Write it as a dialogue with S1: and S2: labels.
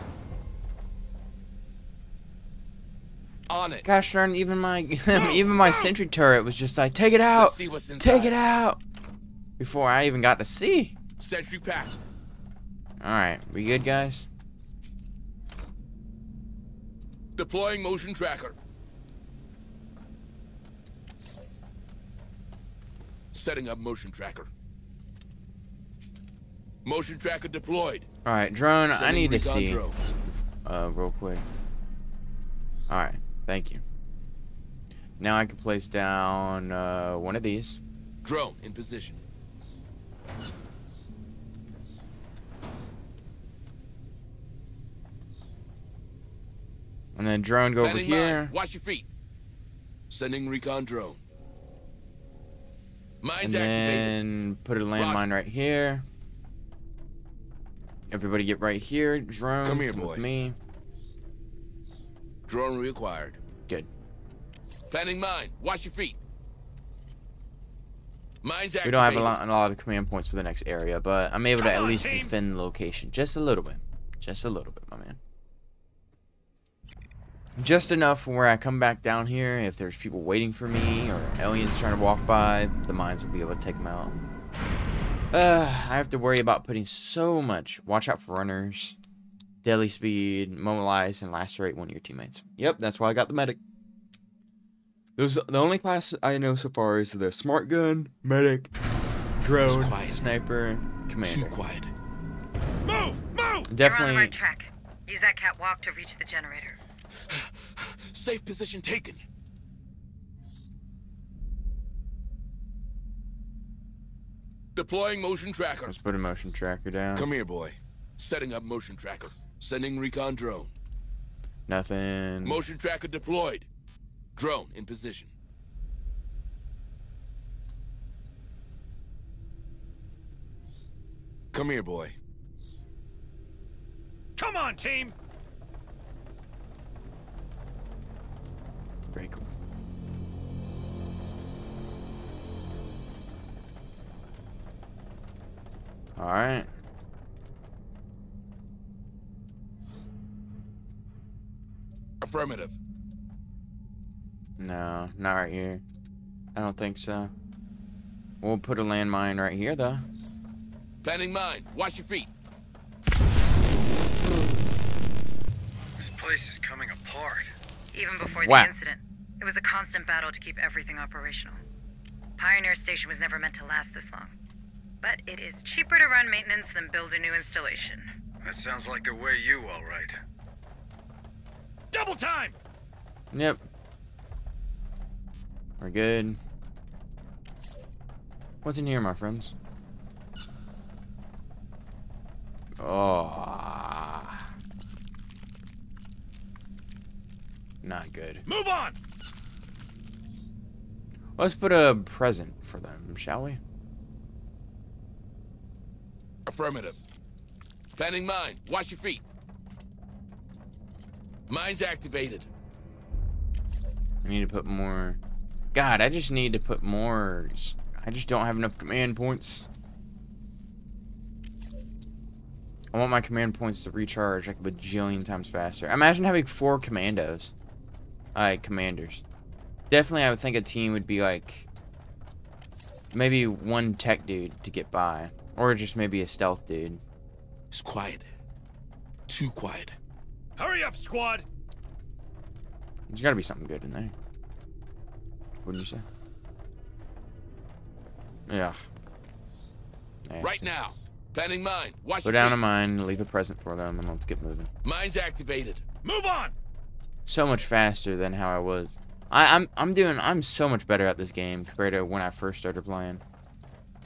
S1: On it.
S2: Gosh darn, even my even my sentry turret was just like, take it out, take it out. Before I even got to see.
S1: Sentry packed.
S2: All right, we good, guys?
S1: Deploying motion tracker. Setting up motion tracker. Motion tracker deployed.
S2: All right, drone. I need to see.
S1: drone.
S2: Uh, real quick. All right, thank you. Now I can place down uh, one of these.
S1: Drone in position.
S2: And then drone go over here.
S1: Watch your feet. Sending recon drone.
S2: And
S1: Mines activated.
S2: then put a landmine right here. Everybody get right here. Drone.
S1: Come here, boys.
S2: me.
S1: Drone reacquired.
S2: Good.
S1: Planning mine. Watch your feet. Mines activated.
S2: We don't have a lot, a lot of command points for the next area, but I'm able to at
S3: on,
S2: least
S3: team.
S2: defend the location. Just a little bit. Just a little bit, my man. Just enough where I come back down here, if there's people waiting for me or aliens trying to walk by, the mines will be able to take them out. Uh, I have to worry about putting so much. Watch out for runners. Deadly speed, mobilize, and lacerate one of your teammates. Yep, that's why I got the medic. Those the only class I know so far is the smart gun, medic, drone,
S1: quiet.
S2: sniper,
S1: Too quiet.
S3: Move. Move. Definitely.
S4: You're on the
S2: Definitely.
S4: right track. Use that catwalk to reach the generator.
S1: Safe position taken. Deploying motion tracker.
S2: Let's put a motion tracker down.
S1: Come here, boy. Setting up motion tracker. Sending recon drone.
S2: Nothing.
S1: Motion tracker deployed. Drone in position. Come here, boy.
S3: Come on, team.
S2: Very cool. All right.
S1: Affirmative.
S2: No, not right here. I don't think so. We'll put a landmine right here, though.
S1: Planning mine. Watch your feet.
S5: This place is coming apart.
S4: Even before
S2: Wow.
S4: the incident, it was a constant battle to keep everything operational. Pioneer Station was never meant to last this long. But it is cheaper to run maintenance than build a new installation.
S5: That sounds like the way you, all right.
S3: Double time.
S2: Yep. We're good. What's in here, my friends? Oh. Not good.
S3: Move on.
S2: Let's put a present for them, shall we?
S1: Affirmative. Planning mine. Watch your feet. Mine's activated.
S2: I need to put more. God, I just need to put more. I just don't have enough command points. I want my command points to recharge like a bajillion times faster. Imagine having four commandos. Like, commanders. Definitely, I would think a team would be like. Maybe one tech dude to get by. Or just maybe a stealth dude.
S1: It's quiet. Too quiet.
S3: Hurry up, squad.
S2: There's gotta be something good in there. Wouldn't you say? Yeah.
S1: Right now. Planning mine. Watch
S2: Go down
S1: feet.
S2: a mine, leave a present for them, and let's get moving.
S1: Mine's activated.
S3: Move on.
S2: so much faster than how I was. I, I'm I'm doing I'm so much better at this game compared to when I first started playing.